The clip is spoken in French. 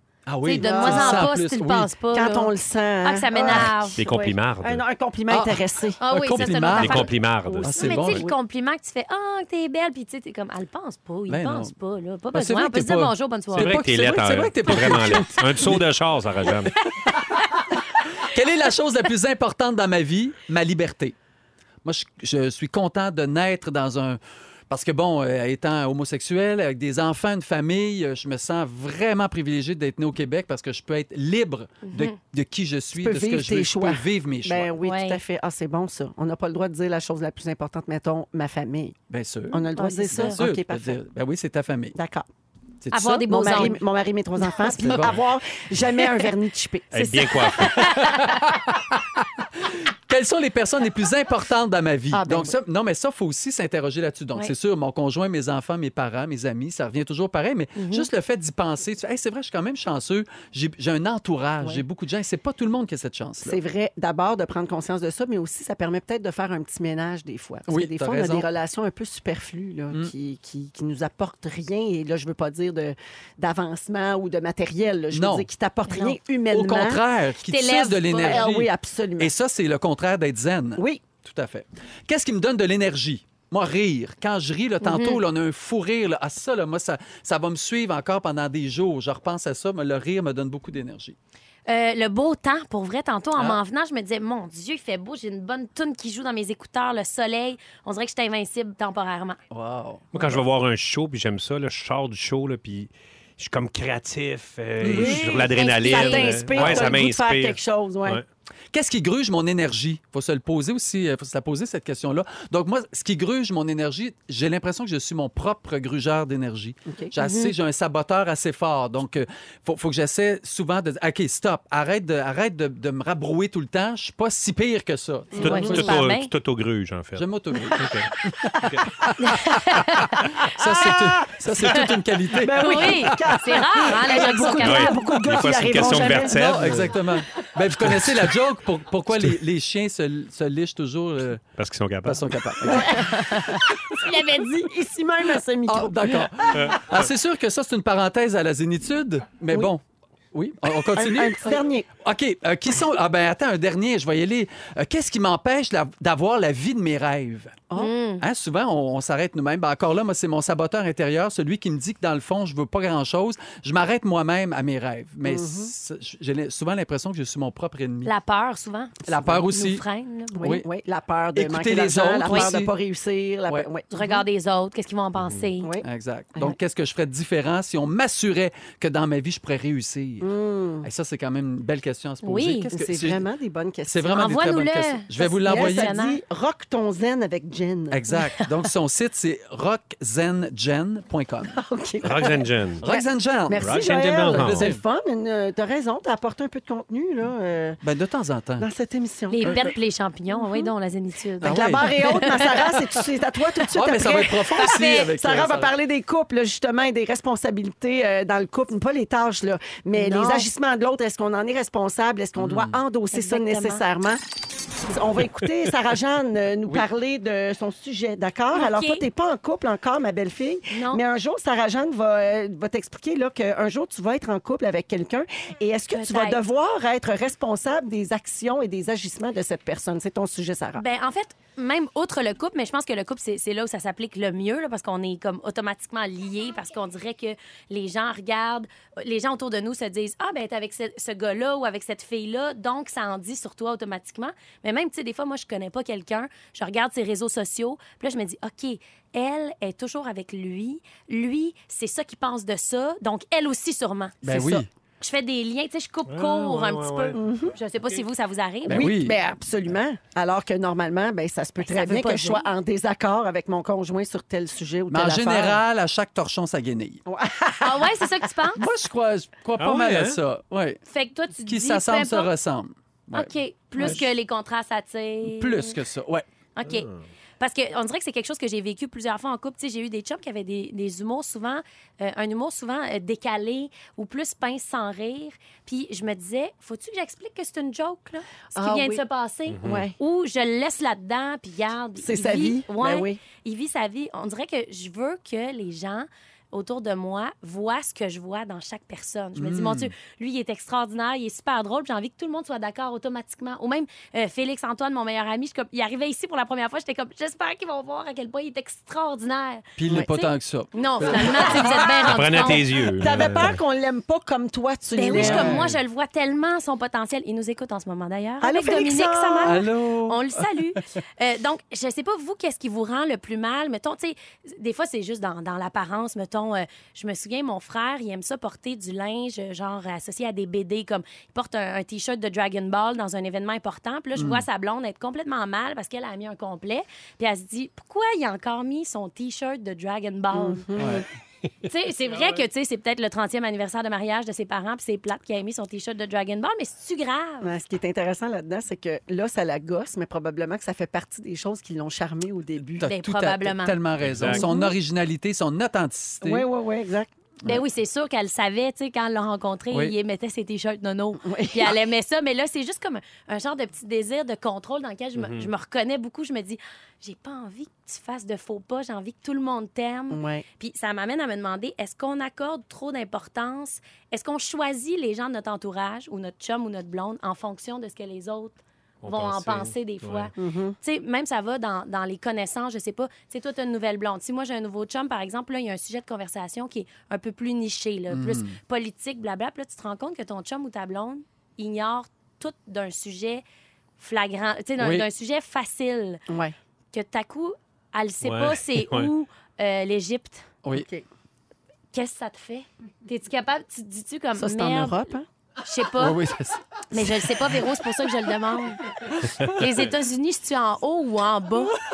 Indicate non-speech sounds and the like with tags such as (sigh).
Ah Mm-hmm. Tu sais, Donne-moi Ah, en ça, pas plus, si tu le oui. penses pas. Quand là. on le sent. hein. Ah, que ça m'énerve. Des complimardes. Un, un compliment Ah. intéressé. Ah Un oui, ça, c'est une autre compliment. Des affaire. complimardes. Ah, Non, c'est mais bon. tu sais, oui. le compliment que tu fais, ah, que t'es belle, puis tu sais, t'es comme, elle pense pas, il Ben non. pense pas, là. Pas Ben, c'est besoin, vrai on peut que se t'es dire pas- bonjour, bonne C'est soirée. vrai pas que que- t'es c'est laide. vrai- c'est en- vrai que t'es pas vraiment laide. Un saut de char, (laughs) ça rajoute. Quelle est la chose la plus importante dans ma vie? Ma liberté. Moi, je, je suis content de naître dans un... Parce que, bon, euh, étant homosexuel, avec des enfants, une famille, euh, je me sens vraiment privilégié d'être né au Québec parce que je peux être libre de, de qui je suis, Mhm. peux de ce que vivre je tes veux. Je peux choix. vivre mes choix. Ben oui, Ouais. tout à fait. Ah, c'est bon, ça. On n'a pas le droit de dire la chose la plus importante, mettons, ma famille. Bien sûr. On a le droit Ah, de dire c'est ça? Bien sûr. OK, parfait. C'est-à-dire, Ben oui, c'est ta famille. D'accord. C'est Avoir ça? des beaux Mon mari, ongles. mon mari, mes (laughs) trois enfants, puis bon. avoir jamais un vernis chippé. Être bien coiffé. Quelles sont les personnes les plus importantes dans ma vie? Ah, ben Donc, oui. ça, non, mais ça, faut aussi s'interroger là-dessus. Donc, Ouais. c'est sûr, mon conjoint, mes enfants, mes parents, mes amis, ça revient toujours pareil, mais Mhm. juste le fait d'y penser, tu fais, Hey, c'est vrai, je suis quand même chanceux, j'ai j'ai un entourage, j'ai beaucoup de gens, et c'est pas tout le monde qui a cette chance-là. C'est vrai, d'abord, de prendre conscience de ça, mais aussi, ça permet peut-être de faire un petit ménage des fois. Parce Oui, que des t'as fois, raison. Mm. on a des relations un peu superflues là, qui, qui, qui nous apportent rien. Et là, je veux pas dire de- d'avancement ou de matériel. là. Je Non. veux dire qui t'apportent Non. rien Au humainement. contraire, qui te t'élèves suce de pas. l'énergie. Ah oui, absolument. Et ça, c'est le contraire d'être zen. Oui. Tout à fait. Qu'est-ce qui me donne de l'énergie? Moi, rire. Quand je Mhm. ris, là, tantôt, là, on a un fou rire. Là. Ah, ça, là, moi, ça, ça va me suivre encore pendant des jours. Je repense à ça, mais le rire me donne beaucoup d'énergie. Euh, le beau temps, pour vrai, tantôt, en Ah. m'en venant, je me disais, mon Dieu, il fait beau, j'ai une bonne toune qui joue dans mes écouteurs, le soleil. On dirait que j'étais invincible temporairement. Wow. Moi, quand je vais voir un show, puis j'aime ça, là, je sors du show, là, puis je suis comme créatif, euh, je suis sur l'adrénaline. Ça Ça t'inspire, Euh, ouais, t'as le ça goût de faire m'inspire. quelque chose. Ouais. Ouais. Qu'est-ce qui gruge mon énergie? Il faut se le poser aussi, il faut se la poser cette question-là. Donc, moi, ce qui gruge mon énergie, j'ai l'impression que je suis mon propre grugeur d'énergie. Mhm. J'ai assez- j'ai un saboteur assez fort. Donc, il faut, faut que j'essaie souvent de dire, OK, stop, arrête de, arrête de, de me rabrouer tout le temps, je suis pas si pire que ça. Tu Ouais, t'auto- je tu parle t'auto- bien. Ben, tu t'auto-gruges, en fait. Je m'autogruge. OK. Ça, c'est tout- ça, c'est toute une qualité. Ah! Ben oui. Oui, c'est rare, Ah, hein, la Beaucoup de capable. gars, beaucoup de Des gars qui fois, c'est une arriveront question de jamais. vertige. Non, exactement. Ben, vous connaissez la joke, pour- pourquoi les, les chiens se, se lichent toujours euh, Parce qu'ils sont capables. parce qu'ils sont capables. Il avait dit ici même à ce Ah, micro. d'accord. (laughs) Ah, c'est sûr que ça, c'est une parenthèse à la zénitude, mais Oui. bon. Oui, on- on un, continue. un petit dernier. OK, euh, qui sont... Ah ben attends, un dernier, je vais y aller. Euh, Qu'est-ce qui m'empêche la- d'avoir la vie de mes rêves? Ah, Mm. hein, souvent, on, on s'arrête nous-mêmes. Ben, encore là, moi, c'est mon saboteur intérieur, celui qui me dit que dans le fond, je veux pas grand-chose. Je m'arrête moi-même à mes rêves. Mais Mm-hmm. c'est- j'ai souvent l'impression que je suis mon propre ennemi. La peur, souvent. La peur aussi. Nous freine, là. Oui, Oui. oui. la peur de Écouter manquer les d'argent, la peur autres de aussi. ne pas réussir, la peur- Ouais. ouais. Du regard des autres, qu'est-ce qu'ils vont en penser. Mm-hmm. Oui. Exact. Donc, qu'est-ce que je ferais de différent si on m'assurait que dans ma vie, je pourrais réussir? Et ça, c'est quand même une belle question à se poser. Oui. Qu'est-ce que- Mm. C'est vraiment des bonnes questions. C'est vraiment des très bonnes Envoie-nous-le. questions. Je vais vous Parce que l'envoyer. Ça dit rock ton zen avec Jen. Exact. Donc, son site, c'est (laughs) rockzengen.com. (laughs) OK. Roxanne Jen. Roxanne Jean. Merci, Rock and Joël. Jen. C'est le fun. une- euh, T'as raison, t'as apporté un peu de contenu là, euh, Ben, de temps en temps. dans cette émission. Les bêtes puis les champignons, mm-hmm. oui, donc la zénitude. Euh, Ah Fait que La ouais. barre est haute, ma (laughs) Sarah, c'est- c'est à toi tout de suite Ah, mais ça va après. être profond aussi. Parfait. Avec, euh, Sarah va parler des couples, là, justement, et des responsabilités euh, dans le couple. Pas les tâches, là, mais Non. les agissements de l'autre. Est-ce qu'on en est responsable? Est-ce qu'on Mm. doit endosser ça Exactement. nécessairement? On va (laughs) écouter Sarah-Jeanne euh, nous parler de son sujet, d'accord? OK. Alors, toi, t'es pas en couple encore, ma belle-fille. Non. Mais un jour, Sarah-Jeanne va, euh, va t'expliquer là, qu'un jour, tu vas être en couple avec quelqu'un. Et est-ce que tu vas Peut-être. devoir être responsable des actions et des agissements de cette personne? C'est ton sujet, Sarah. Ben, en fait, même outre le couple, mais je pense que le couple, c'est c'est là où ça s'applique le mieux, là, parce qu'on est comme automatiquement liés, parce qu'on dirait que les gens regardent, les gens autour de nous se disent Ah, ben, t'es avec ce, ce gars-là ou avec cette fille-là, donc ça en dit sur toi automatiquement. Mais même, tu sais, des fois, moi, je connais pas quelqu'un, je regarde ses réseaux sociaux, puis là, je me dis OK, elle est toujours avec lui, lui, c'est ça qu'il pense de ça, donc elle aussi, sûrement. Ben C'est oui. ça. Je fais des liens, tu sais, je coupe Ah, court ouais, un ouais, petit ouais. Mhm. peu. Je sais pas si vous, ça (laughs) vous arrive. Ben oui, oui. ben absolument. Alors que normalement, ben, ça se peut Ben, très ça veut bien pas que je sois dire. en désaccord avec mon conjoint sur tel sujet ou Mais telle en affaire. général, à chaque torchon, sa guenille. Ah ouais, c'est ça que tu penses? Moi, je crois, je crois pas Ah ouais, mal à hein? ça. Ouais. Fait que toi, tu Qui dis... s'assemble peu se importe. ressemble. Ouais. OK. Plus Ouais, que les contrats s'attirent. Ah. Plus que ça. Ouais. OK. Parce qu'on dirait que c'est quelque chose que j'ai vécu plusieurs fois en couple. Tu sais, j'ai eu des chums qui avaient des, des humours souvent, euh, un humour souvent euh, décalé ou plus pince sans rire. Puis je me disais, faut-tu que j'explique que c'est une joke, là, ce qui Ah vient oui. de se passer? Mhm. Ouais. Ou je le laisse là-dedans, puis garde. C'est il sa vit. vie. Ouais, Ben oui. Il vit sa vie. On dirait que je veux que les gens autour de moi voient ce que je vois dans chaque personne. Je me Mm. dis, mon Dieu, lui, il est extraordinaire, il est super drôle, puis j'ai envie que tout le monde soit d'accord automatiquement. Ou même euh, Félix Antoine, mon meilleur ami, je suis comme- il arrivait ici pour la première fois, j'étais comme, j'espère qu'ils vont voir à quel point il est extraordinaire. Puis il n'est Ouais. pas Tu sais, mm, tant que ça. Non, finalement, tu sais, vous êtes bien rendu Euh. Prenez à compte. tes yeux. T'avais là. peur qu'on l'aime pas comme toi, tu Ben l'aimes. oui, je suis comme moi, je le vois tellement son potentiel. Il nous écoute en ce moment d'ailleurs. Allô, Avec Dominique, Félixon! sa mère. Allô? On le salue. (laughs) Euh, donc, je sais pas, vous, qu'est-ce qui vous rend le plus mal? Mettons, tu sais, des fois, c'est juste dans, dans l'apparence. Mettons, euh, je me souviens, mon frère, il aime ça porter du linge, euh, genre associé à des BD, comme il porte un, un T-shirt de Dragon Ball dans un événement important. Puis là, je vois sa blonde être complètement mal parce qu'elle a mis un complet. Puis elle se dit, pourquoi il a encore mis son T-shirt de Dragon Ball? Tu sais, c'est vrai que tu sais, c'est peut-être le 30e anniversaire de mariage de ses parents, puis c'est plate qui a mis son T-shirt de Dragon Ball, mais c'est-tu grave? Ouais, ce qui est intéressant là-dedans, c'est que là, ça la gosse, mais probablement que ça fait partie des choses qui l'ont charmée au début. T'as Ben, tout à- t'as probablement. tellement raison. Exact. Son originalité, son authenticité. Oui, oui, oui, exact. Ben oui, c'est sûr qu'elle le savait, tu sais, quand elle l'a rencontré, Oui. il mettait ses t-shirts nono. Puis elle aimait ça, mais là, c'est juste comme un, un genre de petit désir de contrôle dans lequel je me, je me reconnais beaucoup. Je me dis, j'ai pas envie que tu fasses de faux pas, j'ai envie que tout le monde t'aime. Ouais. Puis ça m'amène à me demander, est-ce qu'on accorde trop d'importance? Est-ce qu'on choisit les gens de notre entourage ou notre chum ou notre blonde en fonction de ce que les autres Vont vont en penser. penser des fois? Ouais. Mhm. Tu sais, même ça va dans, dans les connaissances, je sais pas. Tu sais, toi, tu as une nouvelle blonde. Si moi, j'ai un nouveau chum, par exemple, là, il y a un sujet de conversation qui est un peu plus niché, Mm. là, plus politique, blabla. Puis là, tu te rends compte que ton chum ou ta blonde ignore tout d'un sujet flagrant, tu sais, d'un Oui. d'un sujet facile. Ouais. Que tout à coup, elle sait Ouais. pas c'est (laughs) Ouais. où euh, l'Égypte. Oui. Qu'est-ce que ça te fait? T'es-tu capable? Tu te dis-tu comme. Ça, c'est en merde, Europe, hein? Je sais pas. Ah Oui, oui, c'est ça. Mais je le sais pas, Véro, c'est pour ça que je le demande. Les États-Unis, si tu es en haut ou en bas